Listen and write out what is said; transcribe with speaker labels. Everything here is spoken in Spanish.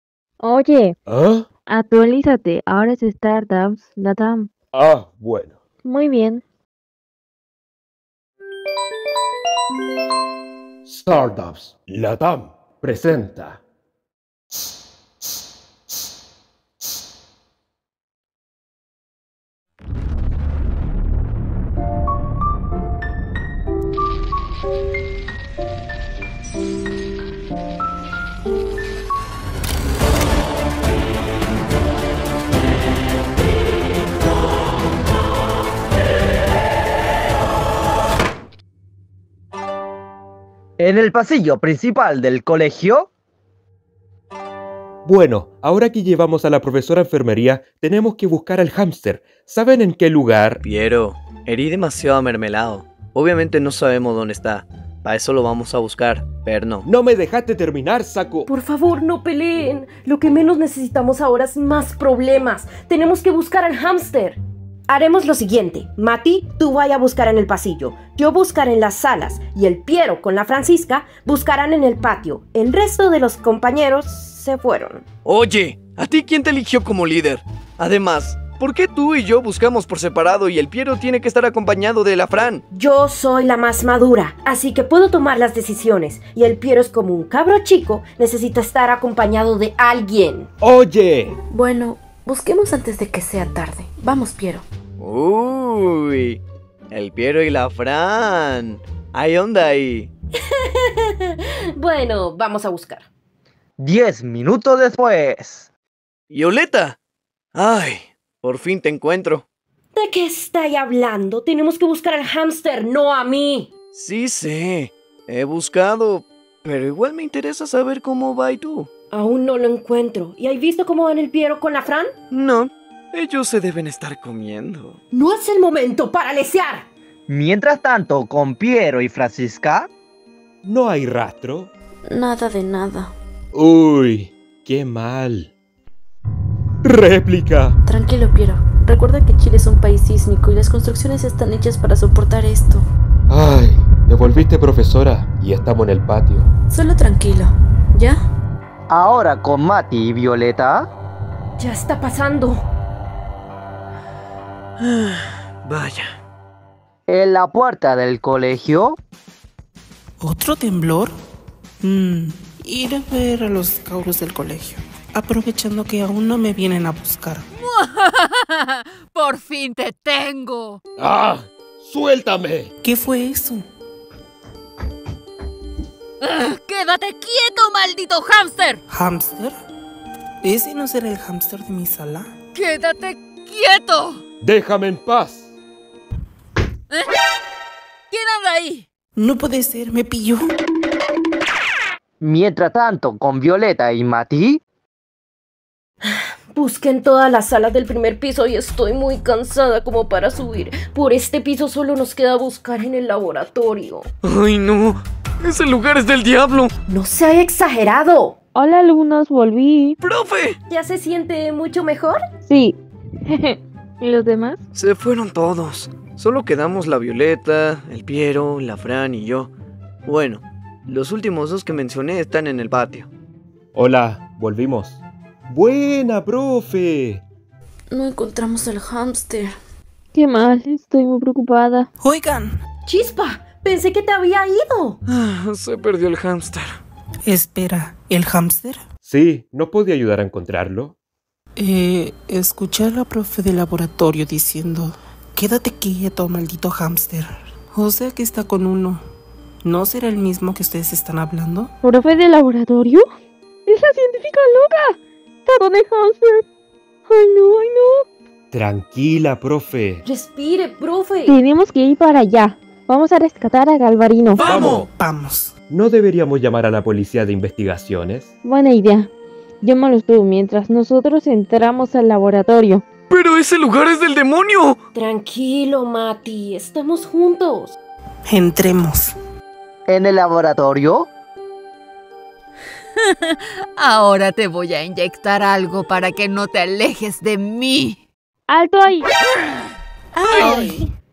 Speaker 1: Oye,
Speaker 2: ¿Ah?
Speaker 1: actualízate, ahora es Stardust Latam.
Speaker 2: Ah, bueno.
Speaker 1: Muy bien.
Speaker 2: Stardust Latam presenta.
Speaker 3: En el pasillo principal del colegio,
Speaker 2: Bueno, ahora que llevamos a la profesora enfermería, tenemos que buscar al hámster. ¿Saben en qué lugar?
Speaker 4: Piero, herí demasiado mermelado. Obviamente no sabemos dónde está. Para eso lo vamos a buscar, Perno.
Speaker 2: No me dejaste terminar, saco.
Speaker 5: Por favor, no peleen. Lo que menos necesitamos ahora es más problemas. Tenemos que buscar al hámster. Haremos lo siguiente. Mati, tú vaya a buscar en el pasillo. Yo buscaré en las salas. Y el Piero con la Francisca buscarán en el patio. El resto de los compañeros se fueron.
Speaker 4: Oye, ¿a ti quién te eligió como líder? Además, ¿por qué tú y yo buscamos por separado y el Piero tiene que estar acompañado de la Fran?
Speaker 5: Yo soy la más madura, así que puedo tomar las decisiones. Y el Piero es como un cabro chico, necesita estar acompañado de alguien.
Speaker 2: Oye.
Speaker 6: Bueno, busquemos antes de que sea tarde. Vamos, Piero.
Speaker 4: Uy, el Piero y la Fran. ¿Hay onda ahí?
Speaker 5: bueno, vamos a buscar.
Speaker 3: 10 minutos después.
Speaker 4: Violeta. Ay, por fin te encuentro.
Speaker 5: ¿De qué estáis hablando? Tenemos que buscar al hámster, no a mí.
Speaker 4: Sí sé, he buscado, pero igual me interesa saber cómo va y tú.
Speaker 5: Aún no lo encuentro. ¿Y has visto cómo van el Piero con la Fran?
Speaker 4: No, ellos se deben estar comiendo.
Speaker 5: No es el momento para lesear.
Speaker 3: Mientras tanto, con Piero y Francisca,
Speaker 2: ¿No hay rastro?
Speaker 6: Nada de nada.
Speaker 2: Uy, qué mal. Réplica.
Speaker 6: Tranquilo, Piero. Recuerda que Chile es un país sísmico y las construcciones están hechas para soportar esto.
Speaker 2: Ay, devolviste profesora y estamos en el patio.
Speaker 6: Solo tranquilo. ¿Ya?
Speaker 3: ahora con Mati y Violeta,
Speaker 5: Ya está pasando.
Speaker 4: Vaya.
Speaker 3: en la puerta del colegio,
Speaker 7: ¿Otro temblor? Mm, ir a ver a los cabros del colegio, aprovechando que aún no me vienen a buscar.
Speaker 8: Por fin te tengo.
Speaker 2: ¡Ah! ¡Suéltame!
Speaker 7: ¿Qué fue eso?
Speaker 8: Ugh, ¡Quédate quieto, maldito hámster!
Speaker 7: ¿Hamster? ¿Ese no será el hámster de mi sala?
Speaker 8: ¡Quédate quieto!
Speaker 2: ¡Déjame en paz!
Speaker 8: ¿Quién anda ahí?
Speaker 7: No puede ser, me pilló.
Speaker 3: mientras tanto con Violeta y Mati,
Speaker 5: Busqué en todas las salas del primer piso y estoy muy cansada como para subir. Por este piso solo nos queda buscar en el laboratorio.
Speaker 4: Ay, no. Ese lugar es del diablo.
Speaker 5: No se ha exagerado.
Speaker 1: Hola alumnos, volví.
Speaker 4: ¡Profe!
Speaker 5: ¿Ya se siente mucho mejor?
Speaker 1: Sí. ¿Y los demás?
Speaker 4: Se fueron todos. Solo quedamos la Violeta, el Piero, la Fran y yo. Bueno, los últimos dos que mencioné están en el patio.
Speaker 2: Hola, volvimos. Buena, profe.
Speaker 6: No encontramos al hámster.
Speaker 1: Qué mal, estoy muy preocupada.
Speaker 7: Oigan,
Speaker 5: Chispa, pensé que te había ido.
Speaker 4: Ah, se perdió el hámster.
Speaker 7: espera, ¿el hámster?
Speaker 2: Sí, ¿no podía ayudar a encontrarlo?
Speaker 7: Eh, escuché a la profe de laboratorio diciendo, quédate quieto, maldito hámster. O sea que está con uno. ¿No será el mismo que ustedes están hablando?
Speaker 1: ¿Profe de laboratorio? ¡Esa científica loca! ¡Está hámster! ¡Ay no, ay no!
Speaker 2: Tranquila, profe.
Speaker 5: Respire, profe.
Speaker 1: Tenemos que ir para allá. Vamos a rescatar a Galvarino.
Speaker 4: ¡Vamos!
Speaker 7: Vamos.
Speaker 2: ¿No deberíamos llamar a la policía de investigaciones?
Speaker 1: Buena idea. Llámalos tú mientras nosotros entramos al laboratorio.
Speaker 4: ¡Pero ese lugar es del demonio!
Speaker 5: Tranquilo, Mati. Estamos juntos.
Speaker 7: Entremos.
Speaker 3: en el laboratorio,
Speaker 8: Ahora te voy a inyectar algo para que no te alejes de mí.
Speaker 1: ¡Alto ahí!
Speaker 5: ¡Ay!